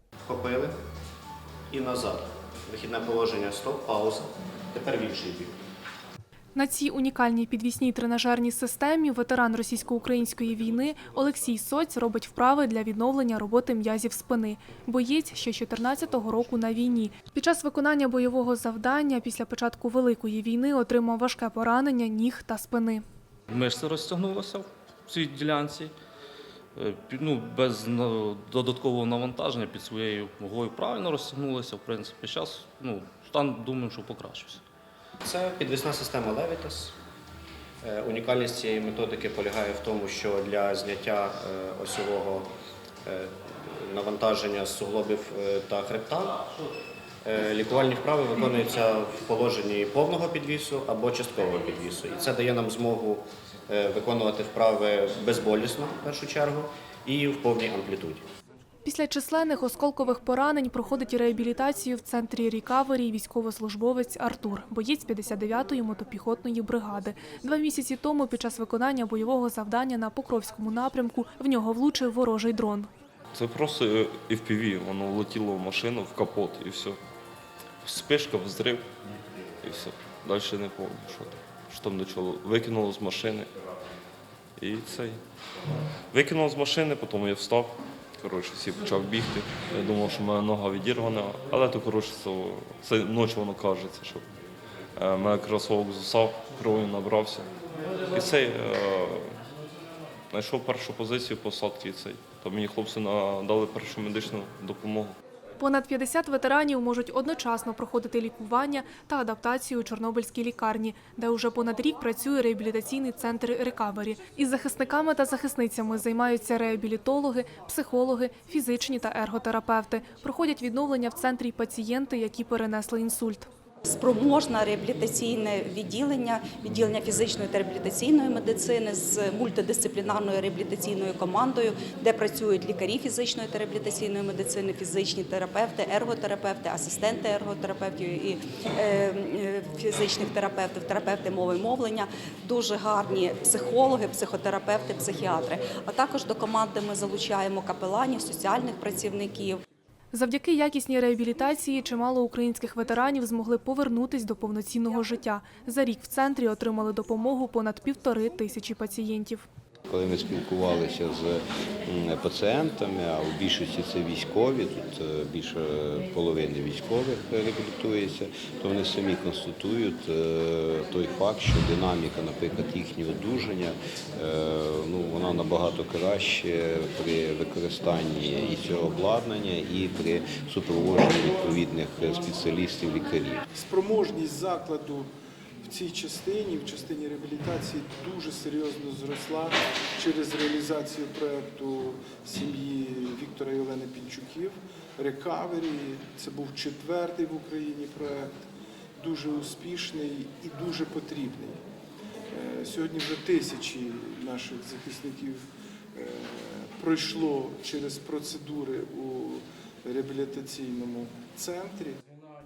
Вхопили і назад. Вихідне положення стоп, пауза. Тепер в інший бік. На цій унікальній підвісній тренажерній системі ветеран російсько-української війни Олексій Соць робить вправи для відновлення роботи м'язів спини. Боєць ще 14-го року на війні. Під час виконання бойового завдання після початку великої війни отримав важке поранення ніг та спини. Мишці розтягнулися в цій ділянці. Е, Ну, без додаткового навантаження під своєю вагою правильно розтягнулися. В принципі, зараз ну, стан думаю, що покращився. Це підвісна система Levitas. Е, Унікальність цієї методики полягає в тому, що для зняття е, осьового е, навантаження з суглобів та хребта лікувальні вправи виконуються в положенні повного підвісу або часткового підвісу. І це дає нам змогу виконувати вправи безболісно в першу чергу і в повній амплітуді. Після численних осколкових поранень проходить реабілітацію в центрі рікавері військовослужбовець Артур, боєць 59-ї мотопіхотної бригади. Два місяці тому під час виконання бойового завдання на Покровському напрямку в нього влучив ворожий дрон. Це просто е, FPV, воно влетіло в машину, в капот і все. Спишка, взрив і все. Далі не пам'ятаю, що там. Що там до чого. Викинуло з машини. І цей. Викинуло з машини, потім я встав. Коротше, всі почав бігти. Я думав, що мене нога відірвана, але то коротше, це, це ночі воно кажеться, що е, мене кросовок зусав, кров'ю набрався. І цей е, знайшов першу позицію посадки цей. Та мені хлопці надали першу медичну допомогу. Понад 50 ветеранів можуть одночасно проходити лікування та адаптацію у Чорнобильській лікарні, де уже понад рік працює реабілітаційний центр рекавері. Із захисниками та захисницями займаються реабілітологи, психологи, фізичні та ерготерапевти. Проходять відновлення в центрі пацієнти, які перенесли інсульт. Спроможне реабілітаційне відділення, відділення фізичної та реабілітаційної медицини з мультидисциплінарною реабілітаційною командою, де працюють лікарі фізичної та реабілітаційної медицини, фізичні терапевти, ерготерапевти, асистенти ерготерапевтів і е, е, фізичних терапевтів, терапевти мови мовлення, дуже гарні психологи, психотерапевти, психіатри. А також до команди ми залучаємо капеланів, соціальних працівників. Завдяки якісній реабілітації чимало українських ветеранів змогли повернутись до повноцінного життя. За рік в центрі отримали допомогу понад півтори тисячі пацієнтів. Коли ми спілкувалися з пацієнтами, а у більшості це військові, тут е, більше половини військових реабілітується, то вони самі констатують е, той факт, що динаміка, наприклад, їхнього одужання, е, ну, вона набагато краще при використанні і цього обладнання, і при супроводженні відповідних спеціалістів, лікарів. спроможність закладу в цій частині, в частині реабілітації, дуже серйозно зросла через реалізацію проєкту сім'ї Віктора і Олени Пінчуків. Рекавері. Це був четвертий в Україні проєкт, дуже успішний і дуже потрібний. Е, Сьогодні вже тисячі наших захисників е, пройшло через процедури у реабілітаційному центрі.